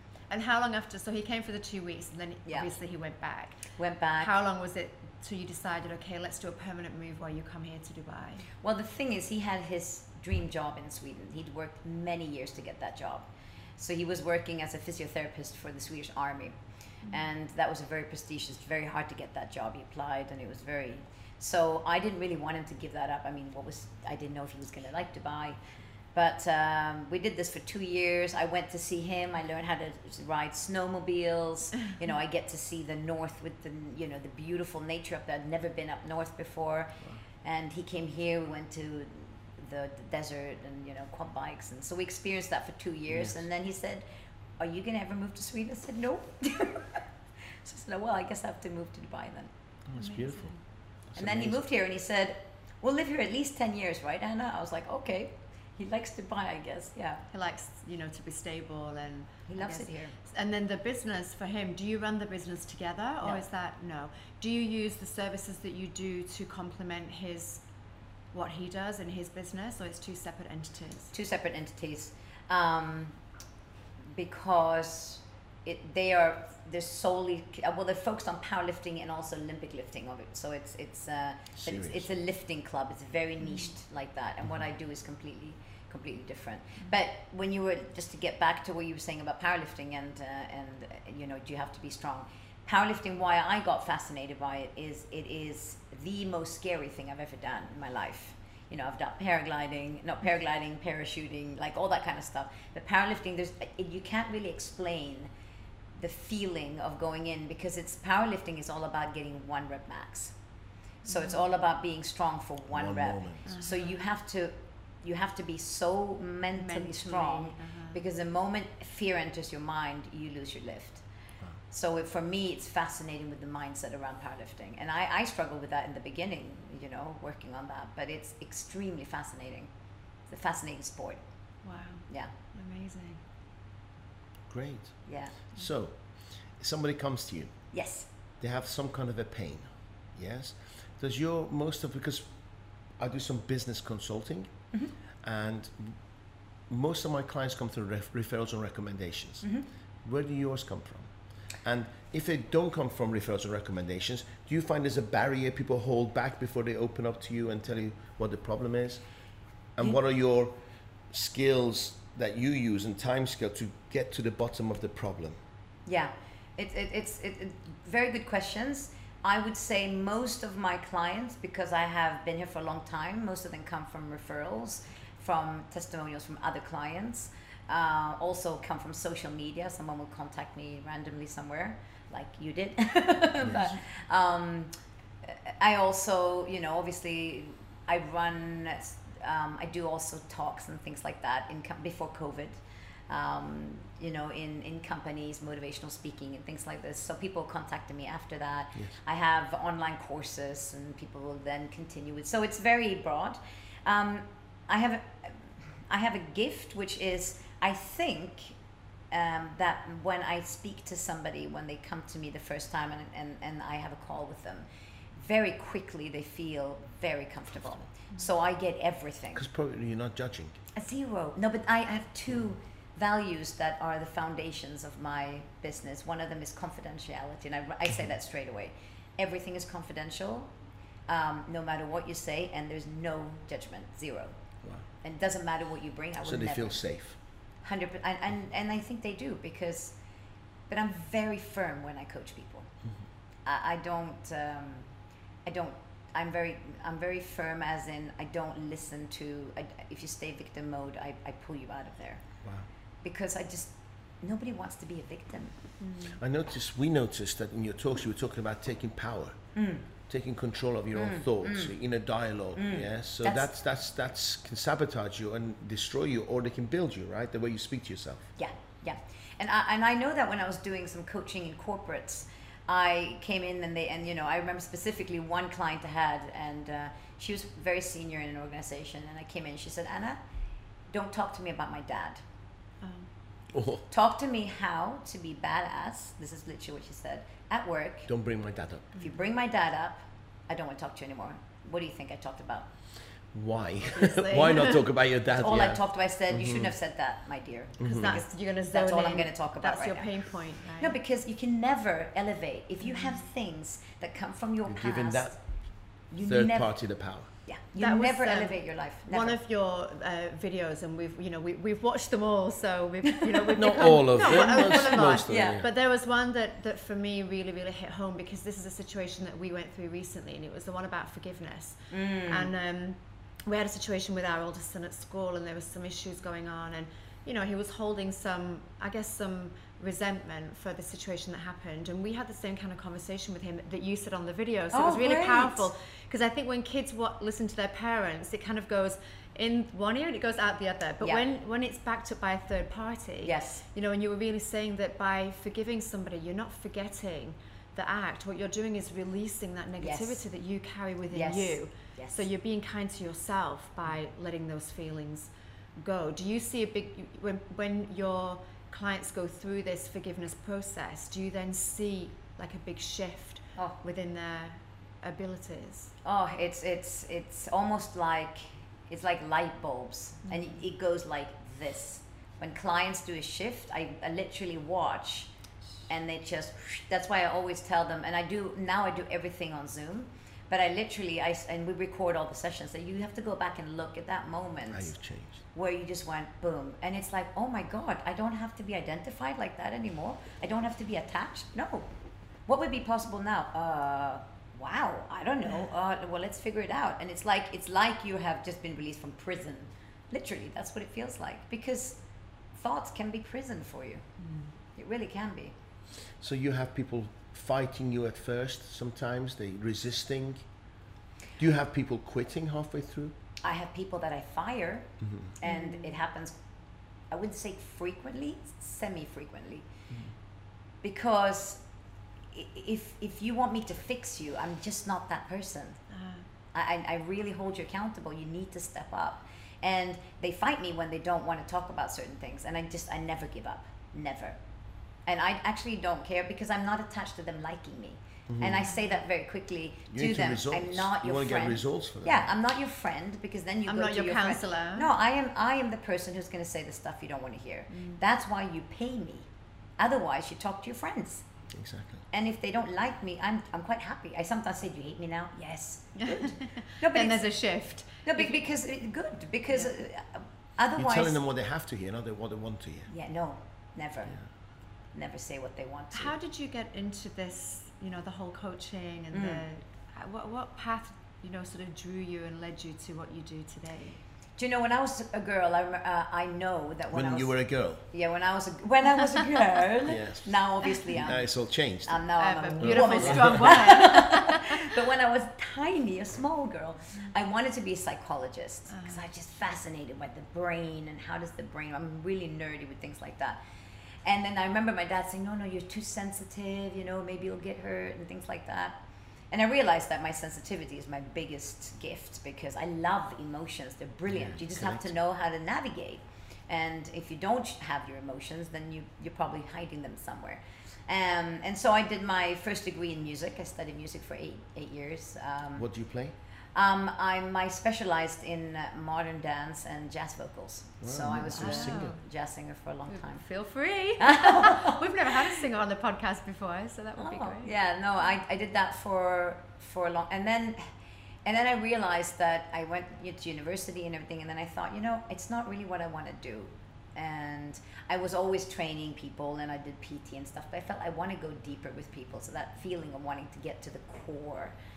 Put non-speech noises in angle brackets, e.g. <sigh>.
And how long after? So he came for the two weeks, and then Yeah. obviously he went back. Went back. How long was it till you decided, okay, let's do a permanent move while you come here to Dubai? Well, the thing is, he had his dream job in Sweden. He'd worked many years to get that job. So he was working as a physiotherapist for the Swedish army. and that was a very prestigious, very hard to get that job. He applied, and it was very. So I didn't really want him to give that up. I mean, what was I didn't know if he was going to like Dubai, but um, we did this for two years. I went to see him. I learned how to ride snowmobiles. <laughs> you know, I get to see the north with the you know the beautiful nature up there. I'd never been up north before, and he came here. We went to the, the desert and you know quad bikes, and so we experienced that for two years. Yes. And then he said, "Are you gonna ever move to Sweden?" I said, "No." <laughs> so I said, oh, "Well, I guess I have to move to Dubai then." Oh, it's Amazing. beautiful. That's and then he moved here, and he said, "We'll live here at least ten years, right, Anna?" I was like, "Okay." He likes Dubai, I guess. Yeah, He likes, you know, to be stable and he loves it here. And then the business for him, do you run the business together or No. is that no? Do you use the services that you do to complement his what he does in his business or it's two separate entities? two separate entities um, because it they are they're solely uh, well they're focused on powerlifting and also Olympic lifting of it. So it's it's uh, it's, it's a lifting club. It's very niched like that, and what I do is completely completely different. But when you were just to get back to what you were saying about powerlifting and uh, and uh, you know do you have to be strong? Powerlifting, why I got fascinated by it is it is the most scary thing I've ever done in my life. You know, I've done paragliding, not paragliding, parachuting, like all that kind of stuff. But powerlifting, there's it, you can't really explain the feeling of going in because it's powerlifting is all about getting one rep max. So it's all about being strong for one, One rep. moment. So you have to you have to be so mentally, Mentally, strong uh-huh. because the moment fear enters your mind, you lose your lift. Wow. So it, for me, it's fascinating with the mindset around powerlifting, and I, I struggled with that in the beginning, you know, working on that. But it's extremely fascinating. It's a fascinating sport. Wow, Yeah, amazing. Great. yeah, So, somebody comes to you, yes, they have some kind of a pain. Yes. Does your most of because I do some business consulting, Mm-hmm. and most of my clients come through ref- referrals and recommendations. Mm-hmm. Where do yours come from? And if they don't come from referrals and recommendations, do you find there's a barrier people hold back before they open up to you and tell you what the problem is? And what are your skills that you use and time scale to get to the bottom of the problem? yeah. It, it, it's it, it, very good questions. I would say most of my clients, because I have been here for a long time, most of them come from referrals, from testimonials from other clients. Uh, also come from social media. Someone will contact me randomly somewhere, like you did. <laughs> but, um, I also, you know, obviously, I run. Um, I do also talks and things like that in com- before COVID. Um, you know, in in companies, motivational speaking and things like this. So people contacted me after that. Yes. I have online courses, and people will then continue with. So it's very broad. Um, I have, a, I have a gift, which is I think um, that when I speak to somebody, when they come to me the first time, and and, and I have a call with them, very quickly they feel very comfortable. So I get everything. Because probably you're not judging. A zero. No, but I have two values that are the foundations of my business. One of them is confidentiality, and I, I say that straight away. Everything is confidential, um, no matter what you say, and there's no judgment, zero. Wow. And it doesn't matter what you bring. I would So they never. feel safe. Hundred percent, and, and and I think they do because, but I'm very firm when I coach people. I, I don't, um, I don't. I'm very, I'm very firm. As in, I don't listen to. I, if you stay victim mode, I, I pull you out of there Wow. because I just nobody wants to be a victim. I noticed, we noticed that in your talks you were talking about taking power, Mm. Taking control of your own thoughts, your inner dialogue. Yeah, so That's- that's, that's that's can sabotage you and destroy you, or they can build you, right? The way you speak to yourself. Yeah, yeah. And I, and I know that when I was doing some coaching in corporates, I came in and they and you know I remember specifically one client I had and uh, she was very senior in an organization and I came in and she said Anna, don't talk to me about my dad. Um, Oh, Talk to me how to be badass. This is literally what she said at work. don't bring my dad up. If you bring my dad up, I don't want to talk to you anymore. What do you think I talked about? Why? <laughs> Why not talk about your dad? That's all yeah. I talked about. I said you shouldn't mm-hmm. have said that, my dear. Mm-hmm. Because that's you're gonna That's all I'm gonna talk about That's right your now. pain point, right? No, because you can never elevate if you mm-hmm. have things that come from your You're past. giving that you third never, party the power. Yeah, you That was, never um, elevate your life. Never. One of your uh, videos, and we've you know we, we've watched them all, so we've you know we've <laughs> Not become- all of no, them, but, most, most of them. Yeah. yeah. But there was one that, that for me really, really hit home because this is a situation that we went through recently, and it was the one about forgiveness. Mm. And um, we had a situation with our oldest son at school, and there was some issues going on, and you know he was holding some, I guess, some resentment for the situation that happened, and we had the same kind of conversation with him that you said on the video. So it was Oh, really great. powerful because I think when kids wa- listen to their parents, it kind of goes in one ear and it goes out the other. But Yeah. when when it's backed up by a third party, Yes. you know, and you were really saying that by forgiving somebody, you're not forgetting the act. What you're doing is releasing that Yes. negativity that you carry within Yes. you. Yes. So you're being kind to yourself by letting those feelings go. Do you see a big when when your clients go through this forgiveness process? Do you then see like a big shift Oh. within their abilities? Oh, it's it's it's almost like it's like light bulbs, mm-hmm. and it, it goes like this. When clients do a shift, I, I literally watch, and they just. That's why I always tell them, and I do now. I do everything on Zoom, but I literally I s- and we record all the sessions. So you have to go back and look at that moment How you've changed. Where you just went boom, and it's like, oh my god, I don't have to be identified like that anymore. I don't have to be attached. No, what would be possible now? Uh, wow, I don't know. <laughs> Uh, well, let's figure it out. And it's like it's like you have just been released from prison. Literally, that's what it feels like because thoughts can be prison for you. It really can be. So you have people fighting you at first. Sometimes they resisting. Do you have people quitting halfway through? I have people that I fire, mm-hmm. and it happens. I wouldn't say frequently, semi-frequently, mm-hmm. because if if you want me to fix you, I'm just not that person. Uh-huh. I, I I really hold you accountable. You need to step up, and they fight me when they don't want to talk about certain things, and I just I never give up, never, and I actually don't care because I'm not attached to them liking me. And I say that very quickly You to them. results. I'm not you your want to friend. get results for them. Yeah, I'm not your friend because then you I'm go not to your your friend. counselor. No, I am. I am the person who's going to say the stuff you don't want to hear. That's why you pay me. Otherwise, you talk to your friends. Exactly. And if they don't like me, I'm I'm quite happy. I sometimes say, "Do you hate me now?" Yes. Good. <laughs> no, but Then it's, there's a shift. no, be- because it, good. Because uh, You're otherwise, telling them what they have to hear, not what they want to hear. yeah, no, never, never say what they want to. How did you get into this? You know, the whole coaching and Mm. the uh, what what path you know sort of drew you and led you to what you do today? Do you know when I was a girl? I rem- uh, I know that when, When I was you were a girl. yeah when I was a, when I was a girl. <laughs> Yes. Now obviously I'm. Now it's all changed. I'm now I I'm a a beautiful, woman. <laughs> strong woman. <laughs> But when I was tiny, a small girl, I wanted to be a psychologist because I'm just fascinated by the brain and how does the brain. I'm really nerdy with things like that. And then I remember my dad saying, "No, no, you're too sensitive. You know, maybe you'll get hurt and things like that." And I realized that my sensitivity is my biggest gift because I love emotions. They're brilliant. Yeah, you just have to know how to navigate. And if you don't have your emotions, then you you're probably hiding them somewhere. Um, and so I did my first degree in music. I studied music for eight eight years. Um, What do you play? Um, I'm I specialized in uh, modern dance and jazz vocals. so I was a a singer. jazz singer for a long time. Feel free. <laughs> We've never had a singer on the podcast before, so that would be Oh, great. Yeah, no, I, I did that for for a long, and then and then I realized that I went to university and everything, and then I thought, you know, it's not really what I want to do. And I was always training people, and I did PT and stuff, but I felt I want to go deeper with people. So that feeling of wanting to get to the core,